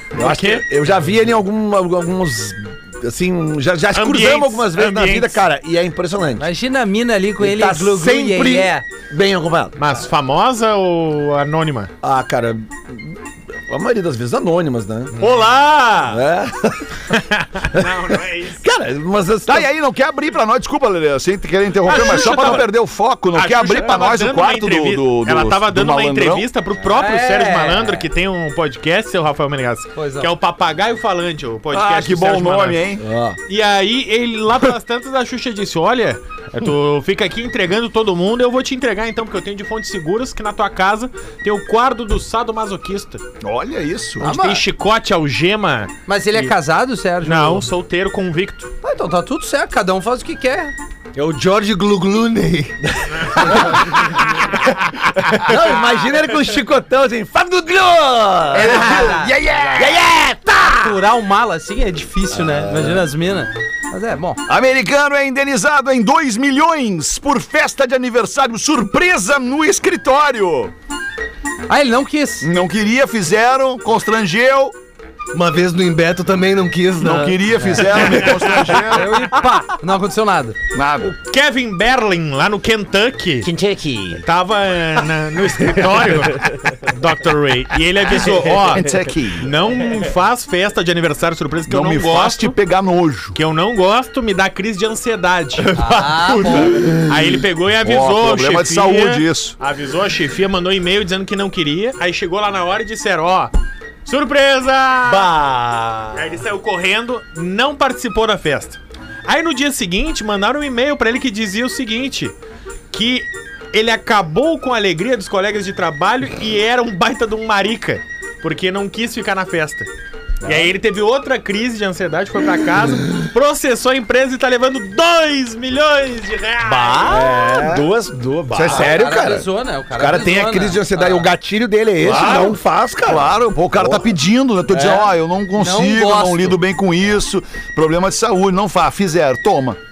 Eu, acho que é. eu já vi ele em algum, alguns. Assim, já, já se cruzamos Ambientes, algumas vezes na ambientes. vida, cara. E é impressionante. Imagina a mina ali com ele, é. tá glu, glu, iê, sempre iê. bem acompanhado. Mas famosa ou anônima? Ah, cara. A maioria das vezes anônimas, né? Hum. Olá! É. Não, não é isso. Cara, mas as- Tá, e aí, não quer abrir pra nós? Desculpa, Lelê, sem querer interromper, A mas só Xuxa pra não tava- perder o foco, não A quer Xuxa abrir pra tava nós o dando uma quarto do, entrevista- do, do. Ela tava do dando uma malandrão. entrevista pro próprio É. Sérgio Malandro, que tem um podcast, seu Rafael Menegas, Pois é. que é o Papagaio Falante, o podcast Ah, que do bom Sérgio nome, Malandro. hein? Ah. Ó. E aí, ele lá pelas tantas, a Xuxa disse: Olha, tu fica aqui entregando todo mundo, eu vou te entregar então, porque eu tenho de fontes seguras que na tua casa tem o quarto do sadomasoquista. Olha isso. onde tem chicote, algema. Mas ele é casado, Sérgio? Não, solteiro convicto. Ah, então tá tudo certo, cada um faz o que quer. É o George Glugluney. Não, imagina ele com o chicotão assim, Fábio Glo! É, Yeah, yeah! Curar o mala assim é difícil, né? Imagina as minas. Mas é, bom. Americano é indenizado em 2 milhões por festa de aniversário surpresa no escritório. Ah, ele não quis. Não queria, fizeram, constrangeu. Uma vez no Embeto também não quis, né? Não queria, fizeram, me constrangeram. Eu e pá, não aconteceu nada. Nada. Kevin Berlin, lá no Kentucky. Kentucky. Tava eh, na- no escritório, Dr. Ray. E ele avisou: Ó, Kentucky. não faz festa de aniversário surpresa que é Não, eu me não faz te gosto. pegar nojo. Que eu não gosto, me dá crise de ansiedade. Ah, bom. Aí ele pegou e avisou tá. Ó, a problema de chefia, saúde isso. Avisou a chefia, mandou e-mail dizendo que não queria. Aí chegou lá na hora e disseram, ó, surpresa! Aí ele saiu correndo, não participou da festa. Aí no dia seguinte, mandaram um e-mail pra ele que dizia o seguinte, que ele acabou com a alegria dos colegas de trabalho e era um baita de um marica, porque não quis ficar na festa. E aí ele teve outra crise de ansiedade, foi pra casa, processou a empresa e tá levando 2 milhões de reais. É, duas, duas. Isso é sério, cara? avisou, né? O cara, O cara tem a avisou, crise de né? ansiedade. O gatilho dele é esse, Ah. Claro. não faz, cara. É. Claro, pô, o cara tá pedindo, né? Tô dizendo, ó, eu não consigo, não, gosto. lido bem com isso, problema de saúde, não faz, fizeram, toma.